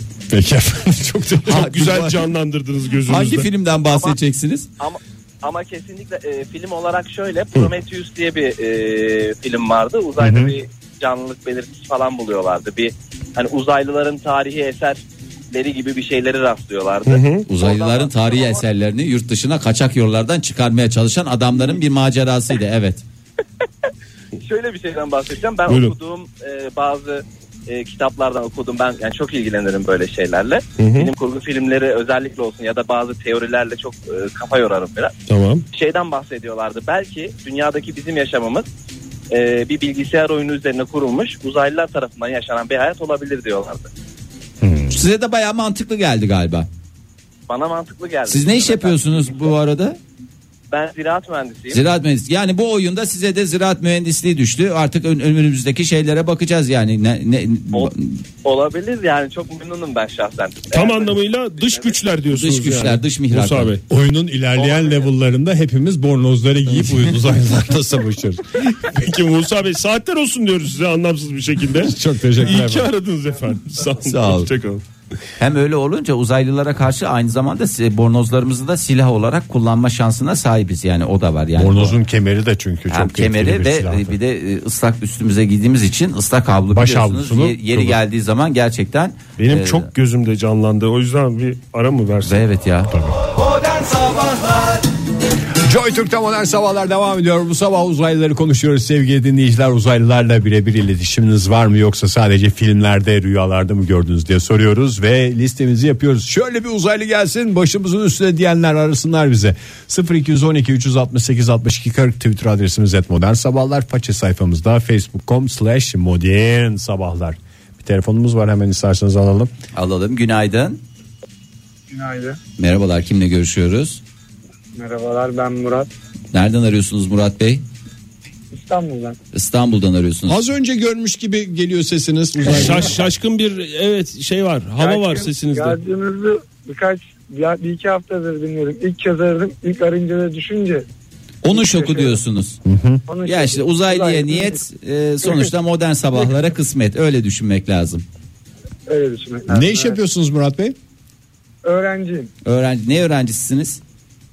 Peki efendim çok da Çok güzel canlandırdınız gözünüzde. Hangi filmden bahsedeceksiniz? Ama ama kesinlikle e, film olarak şöyle Prometheus diye bir e, film vardı. Uzayda bir canlılık belirtisi falan buluyorlardı. Bir hani uzaylıların tarihi eserleri gibi bir şeyleri rastlıyorlardı. Uzaylıların tarihi eserlerini yurt dışına kaçak yollardan çıkarmaya çalışan adamların bir macerasıydı. Evet. Şöyle bir şeyden bahsedeceğim. Ben Buyurun. okuduğum e, bazı e, kitaplardan okudum. Ben yani çok ilgilenirim böyle şeylerle. Bilim kurgu filmleri özellikle olsun ya da bazı teorilerle çok e, kafa yorarım biraz. Tamam. şeyden bahsediyorlardı. Belki dünyadaki bizim yaşamımız e, bir bilgisayar oyunu üzerine kurulmuş uzaylılar tarafından yaşanan bir hayat olabilir diyorlardı. Size de bayağı mantıklı geldi galiba. Bana mantıklı geldi. Siz ne iş yapıyorsunuz bu arada? Ben ziraat mühendisiyim. Ziraat mühendisi. Yani bu oyunda size de ziraat mühendisliği düştü. Artık ön- önümüzdeki şeylere bakacağız yani. Ne, ne, Ol- olabilir yani çok memnunum ben şahsen. Tam Eğer- anlamıyla dış güçler diyorsunuz Dış güçler, yani. dış mihraklar. Musa Bey. Oyunun ilerleyen level'larında hepimiz bornozları giyip uzaylılarla savaşıyoruz. Peki Musa Bey saatler olsun diyoruz size anlamsız bir şekilde. Çok teşekkürler. İyi ki aradınız efendim. Sağ olun. Sağ olun. Hoşçakalın. Hem öyle olunca uzaylılara karşı aynı zamanda si- bornozlarımızı da silah olarak kullanma şansına sahibiz. Yani o da var yani. Bornozun kemeri de çünkü çok hem etkili kemeri bir ve silahdır. bir de e, ıslak üstümüze giydiğimiz için ıslak havlu Baş biliyorsunuz. havlusunu Ye- yeri kıvır- geldiği zaman gerçekten Benim e, çok gözümde canlandı. O yüzden bir ara mı versin? Evet ya. Joy Türk'te modern sabahlar devam ediyor. Bu sabah uzaylıları konuşuyoruz sevgili dinleyiciler. Uzaylılarla birebir iletişiminiz var mı yoksa sadece filmlerde rüyalarda mı gördünüz diye soruyoruz ve listemizi yapıyoruz. Şöyle bir uzaylı gelsin başımızın üstüne diyenler arasınlar bize. 0212 368 62 40 Twitter adresimiz et modern sabahlar. Faça sayfamızda facebook.com slash modern sabahlar. Bir telefonumuz var hemen isterseniz alalım. Alalım. Günaydın. Günaydın. Merhabalar. Kimle görüşüyoruz? Merhabalar ben Murat. Nereden arıyorsunuz Murat Bey? İstanbul'dan. İstanbul'dan arıyorsunuz. Az önce görmüş gibi geliyor sesiniz Şaş, şaşkın bir evet şey var. Hava var sesinizde. Radyonuzda birkaç ya bir iki haftadır dinliyorum. İlk kez aradım. İlk arayınca da düşünce. Onun şoku diyorsunuz. Onun Ya işte uzaylıya niyet e, sonuçta modern sabahlara kısmet. Öyle düşünmek lazım. Öyle düşünmek lazım. Ne iş Evet. yapıyorsunuz Murat Bey? Öğrenciyim. Öğrenci ne öğrencisisiniz?